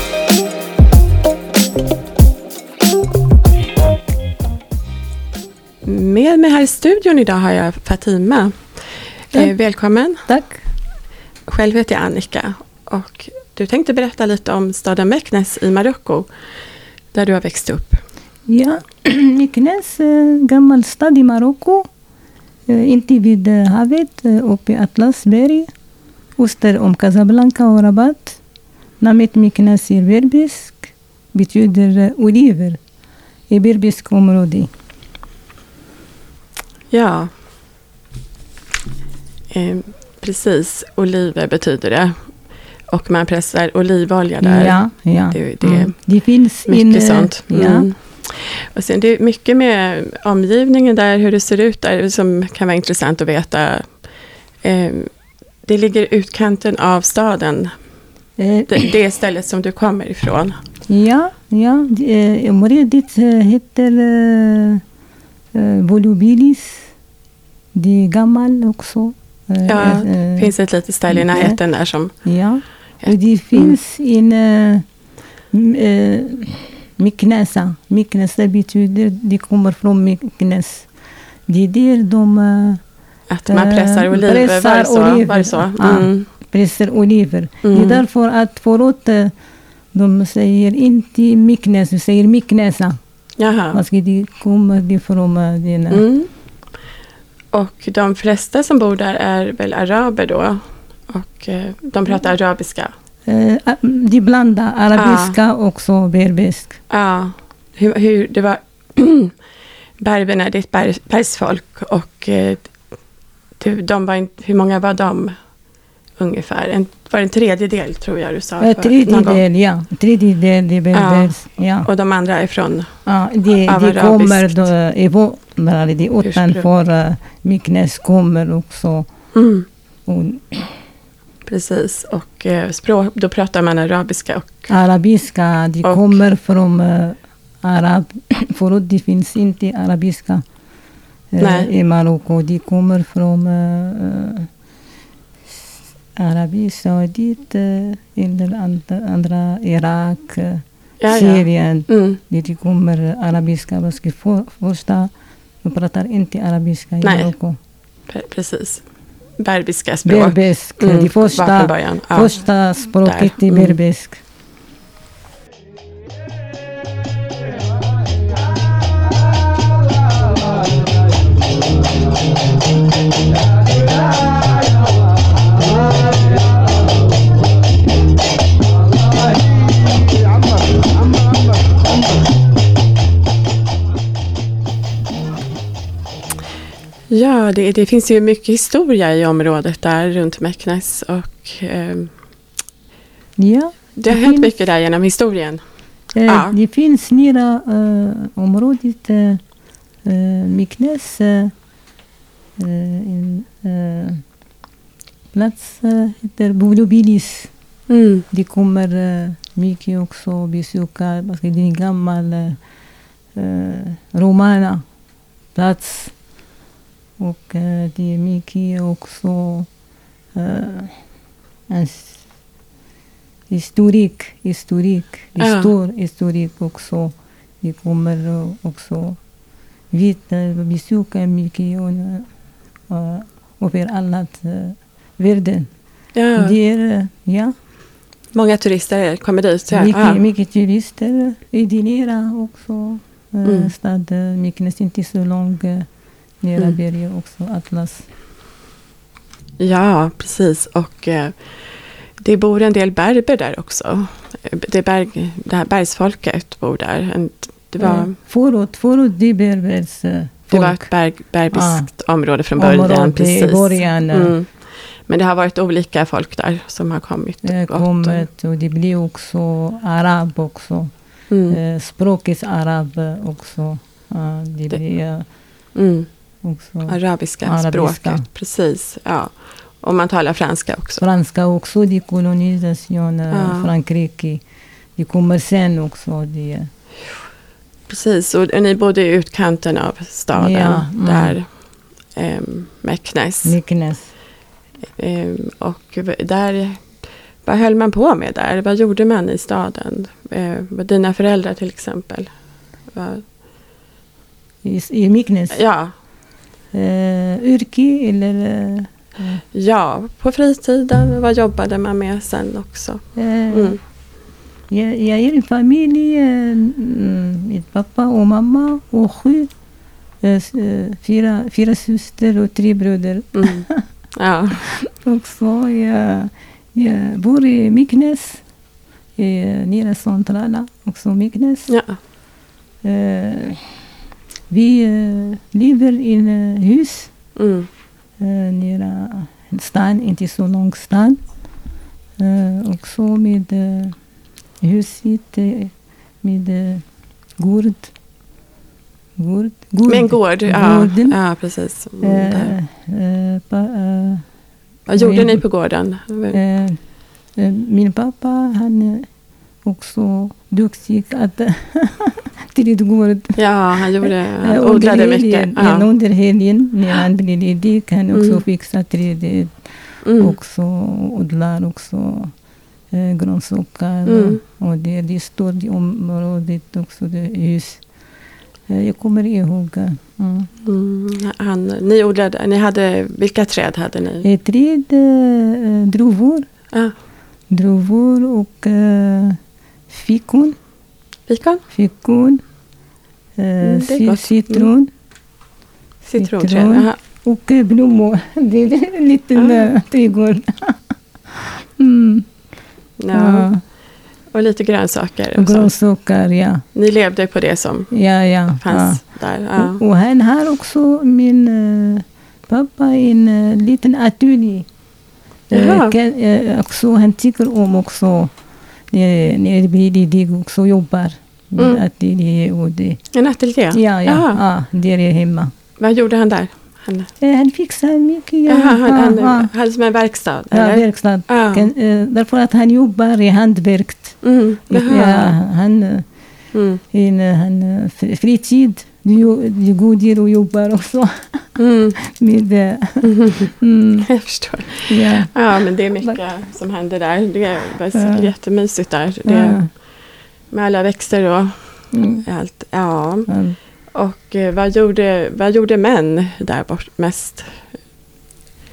Med mig här i studion idag har jag Fatima. Eh, välkommen. Tack. Själv heter jag Annika och du tänkte berätta lite om staden Meknes i Marocko där du har växt upp. Ja, Meknes, eh, gammal stad i Marocko. Eh, inte vid eh, havet, uppe i Atlasberg. Öster om Casablanca och Rabat. Namnet Meknes är berbisk, betyder oliver i berbisk område. Ja, eh, precis. Oliver betyder det. Och man pressar olivolja där. Ja, ja. Det, det Mm. det finns mycket en, eh, sånt. Ja, Mm. Och sen det är mycket med omgivningen där, hur det ser ut där, som kan vara intressant att veta. Eh, det ligger utkanten av staden, eh, det, det stället som du kommer ifrån. Ja, ja. det, eh, Området eh, heter eh, eh, Volubilis. Det är gammalt också. Eh, Ja, eh, Det finns ett litet ställe i Mm. närheten där som... Ja, och det finns en uh, Meknesa. Meknesa betyder, det kommer från Meknes. Det är där de uh, Att man Eh, pressar oliver, pressar var det så? oliver. Var det så? Ja. Mm. pressar oliver. Det är Mm. därför att förut de säger inte Meknes, de säger Meknesa. Jaha. Alltså det kommer det från Mm. Och de flesta som bor där är väl araber då? Och eh, de pratar arabiska? eh, de blandar arabiska och så berbisk. Ja. Hur, hur det var... Berberna, det är ett berg, bergsfolk och eh, de var inte, hur många var de ungefär? En, var en tredjedel tror jag du sa? Uh, gång? tredjedel, ja. Tredjedel det är berbers. Ja. Och de andra är från... Ja, Av det arabiskt. kommer då, utanför uh, Myknes kommer också. Mm, Och precis. Och eh, språk, då pratar man arabiska och... arabiska, det Och- kommer från uh, arab. Förut det finns inte arabiska uh, i Marocko. Det kommer från uh, uh, Arabien uh, eller andra, Irak, uh, Ja, ja. Syrien. Mm, Det kommer arabiska. Que för, första, de pratar inte arabiska i. Marocko. pre- precis. Berbiska språk. Berbisk. Mm, det första. Ja. första språket Där. är Mm. Ja, det, det finns ju mycket historia i området där runt Meknes och eh, Ja, det har Det hänt finns- mycket där genom historien. eh, Ja. det finns nära uh, området uh, uh, Myknes. Uh, en uh, plats heter Volubilis. Mm. Det kommer mycket också besöka, det är en gammal romana plats. Och uh, det är mycket också uh, s- historik, historik, stor historik också. Det kommer uh, också vita besöka mycket uh, uh, överallt uh, världen. Ja, Det är, uh, ja. många turister kommer dit. Ja. Mycket, Ja. mycket turister. I Dinera också. Eh, Mm. Stad eh, Myknes, inte så långt nära Mm. berget också. Atlas. ja, precis. Och eh, det bor en del berber där också. Det, berg, det här bergsfolket bor där. Det var, Eh, Förut, förut det berbers eh, det var folk. ett berg, berbiskt område från början. Område precis. början. Mm. Men det har varit olika folk där som har kommit och gått. kommit och det blir också arab också. Mm. Eh, språket arab också. Ja, det blir Mm. Också. Arabiska, Arabiska. språket, precis. Ja. Och man talar franska också. Franska också, de kolonisation, eh, Ja. Frankrike. Det kommer sen också. Det, Precis, och ni bodde i utkanten av staden, Ja, där eh, Meknes. Myknes. Eh, och där, vad höll man på med där? Vad gjorde man i staden? Eh, dina föräldrar till exempel? Vad- I, i Myknes. Ja, Eh, yrke eller... eh, ja, på fritiden. Vad jobbade man med sen också? eh, Mm. jag, jag är en familj eh, mm, med pappa och mamma och sju. eh, fyra, fyra syster och tre bröder. Mm. Ja, Och så jag, jag bor i Myknes. i, Nere centrala, också Myknes. ja. Eh, vi eh, lever i en eh, hus Mm. eh, nära en stan, inte så lång stan. Eh, också med eh, huset eh, med eh, gård. Gård. gård. Med en gård, ja, ja precis. Mm, Eh, pa, Vad gjorde ni på gården? min pappa han är också duktig att trädgård. Ja, han gjorde, han Eh, odlade mycket. ja. Ja. Under helgen när han blir ledig kan också Mm. fixa trädet. Mm. också odlar också eh, grönsaker. Mm. Och det, det står i området också, det hus. Eh, jag kommer ihåg. eh, Mm. Mm. Han, ni odlade, ni hade, vilka träd hade ni? Ett träd, eh, druvor, Ja, druvor och eh, fikon. fikon? fikon eh, Mm, citron Citronträd? Citron. Jaha. och eh, blommor. Det är en liten Ah. eh, trädgård. mm. Ja. Ja. Och lite grönsaker. Och grönsaker, ja. Ni levde på det som Ja, ja. ja. fanns där? Ja. Och, och han har också min eh, pappa en eh, liten ateljé. Eh, kan, eh, också, han tycker om också när, när ledig också jobbar Mm. ateljé och det. En ateljé? Ja, ja, ja, där är hemma. Vad gjorde han där? Han, Eh, han fixar mycket. Ja, Jaha, han, han ja, hade som en verkstad? ja, eller? verkstad. Ja. Eh, därför att han jobbar i hantverk. Mm. Ja, han, eh, Mm. in, han, fr- fritid, det går där och jobbar också. Mm. med, mm, Jag förstår. ja. Ja, men det är mycket som händer där. Det Ja. jättemysigt där. Det. Med alla växter och Mm. allt. Ja. Mm. Och eh, vad gjorde, vad gjorde män där bort mest?